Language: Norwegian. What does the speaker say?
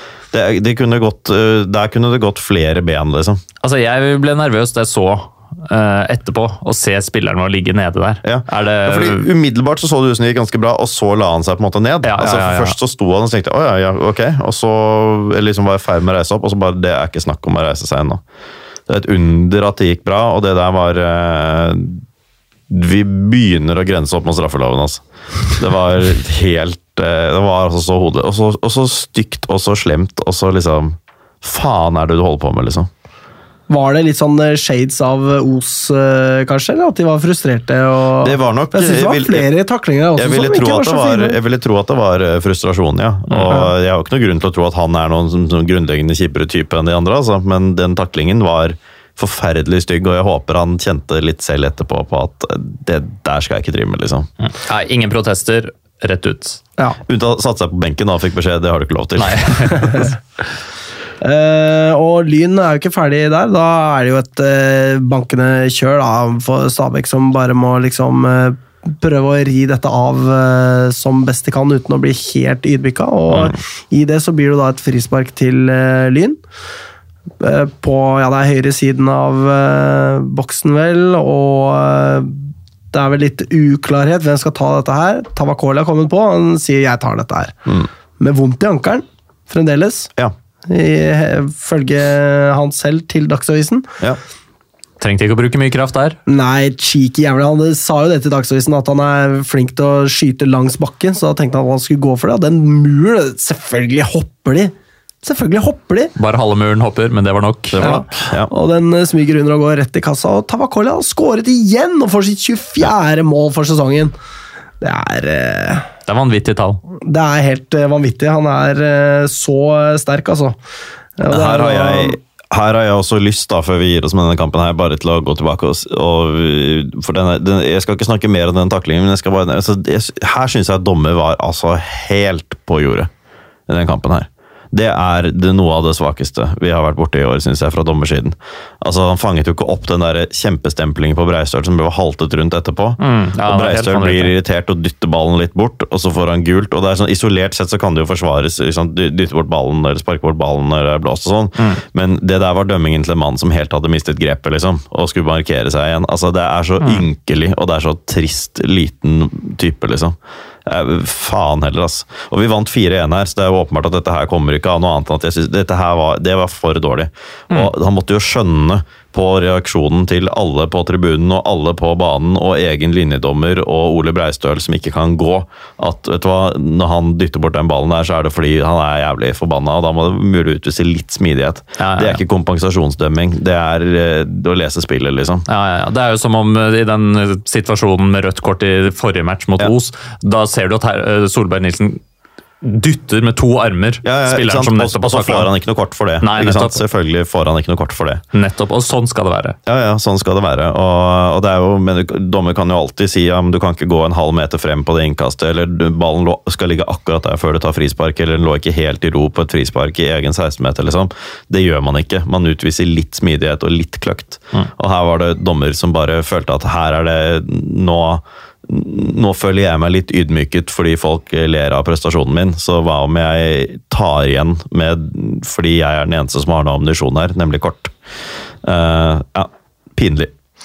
Det, det kunne gått, øh, der kunne det gått flere ben, liksom. Altså, Jeg ble nervøs da jeg så eh, etterpå, og se spilleren vår ligge nede der. Ja. Det Ja, fordi Umiddelbart så så det ut som det gikk ganske bra, og så la han seg på en måte ned. Ja, altså. Først så sto han og tenkte å ja, ja, ok, og så liksom var jeg i ferd med å reise opp, og så bare det er ikke snakk om å reise seg ennå. Det er et under at det gikk bra, og det der var eh, Vi begynner å grense opp mot straffeloven, altså. Det var helt eh, Det var altså så hodet Og så, og så stygt og så slemt, og så liksom Faen er det du holder på med, liksom? Var det litt sånn eh, shades av Os, eh, kanskje? Eller at de var frustrerte? Og... Det var nok- Jeg synes det var vil- flere taklinger der også Jeg ville, som ikke tro var at så det var, fine. jeg ville tro at det var eh, frustrasjon, ja. Og jeg har jo ikke noen grunn til å tro at han er noen sånn, sånn grunnleggende kjipere type enn de andre, altså. men den taklingen var forferdelig stygg, og jeg håper han kjente litt selv etterpå på at eh, det der skal jeg ikke drive med, liksom. Nei, ingen protester. Rett ut. Ja. Unntatt satte seg på benken da og fikk beskjed, det har du ikke lov til. Eh, og Lyn er jo ikke ferdig der. Da er det jo et uh, bankende kjør da, for Stabæk, som bare må liksom uh, prøve å ri dette av som best de kan, uten å bli helt ydmyka. Og i det så blir det da et frispark til Lyn. På ja, det er høyre siden av boksen, vel, og det er vel litt uklarhet. Hvem skal ta dette her? Tavakoli har kommet på, han sier 'jeg tar dette her'. Med vondt i ankelen, fremdeles Ja. Ifølge han selv til Dagsavisen. ja. Trengte ikke å bruke mye kraft der. Nei, cheeky jævla. Han sa jo det til Dagsavisen, at han er flink til å skyte langs bakken, så da tenkte han at han skulle gå for det. Og den muren, selvfølgelig hopper de! Selvfølgelig hopper de. Bare halve muren hopper, men det var nok. Det var nok. Ja. Og den eh, smyger under og går rett i kassa. Og Tavakola har skåret igjen og får sitt 24. mål for sesongen. Det er eh, Det er vanvittige tall. Det er helt eh, vanvittig. Han er eh, så sterk, altså. Ja, det Her er har, jeg, her har jeg også lyst, da, før vi gir oss med denne kampen, her, bare til å gå tilbake. Og, og, for denne, den, jeg skal ikke snakke mer om den taklingen, men jeg skal bare, altså, jeg, her syns jeg at dommer var altså helt på jordet i den kampen her. Det er det, noe av det svakeste vi har vært borte i år, syns jeg, fra dommersiden. Altså, Han fanget jo ikke opp den der kjempestemplingen på Breistøl som ble haltet rundt etterpå. Mm, ja, og Breistøl blir irritert og dytter ballen litt bort, og så får han gult. og det er sånn, Isolert sett så kan det jo forsvares, liksom, dytte bort ballen eller sparke bort ballen når det er blåst og sånn, Mm. men det der var dømmingen til en mann som helt hadde mistet grepet liksom, og skulle markere seg igjen. Altså, Det er så Mm. ynkelig, og det er så trist liten type, liksom. Eh, Faen heller, altså. Og vi vant 4-1 her, så det er jo åpenbart at dette her kommer ikke av noe annet enn at jeg synes dette her var, det var for dårlig. Og han måtte jo skjønne på reaksjonen til alle på tribunen og alle på banen og egen linjedommer og Ole Breistøl som ikke kan gå, at vet du hva, når han dytter bort den ballen der, så er det fordi han er jævlig forbanna, og da må det mulig utvise litt smidighet. Ja, ja, ja. Det er ikke kompensasjonsdømming, det er eh, å lese spillet, liksom. Ja, ja, ja. Det er jo som om eh, i den eh, situasjonen med rødt kort i forrige match mot. Os, da ser du at eh, Solberg Nilsen dytter med to armer Ja, ja, spilleren som nettopp har har får han ikke noe kort for det. Nei? Selvfølgelig får han ikke noe kort for det. Nettopp, og sånn skal det være. Ja, ja, sånn skal det være. Og, og det jo, men Dommer kan jo alltid si ja, du kan ikke gå en halv meter frem på det innkastet, eller du- ballen lå, skal ligge akkurat der før du tar frispark, eller den lå ikke helt i ro på et frispark i egen 16-meter. liksom. Det gjør man ikke. Man utviser litt smidighet og litt kløkt. Og her var det dommer som bare følte at her er det nå nå føler jeg meg litt ydmyket fordi folk ler av prestasjonen min, så hva om jeg tar igjen med fordi jeg er den eneste som har noe ammunisjon her, nemlig kort. Uh, ja, pinlig.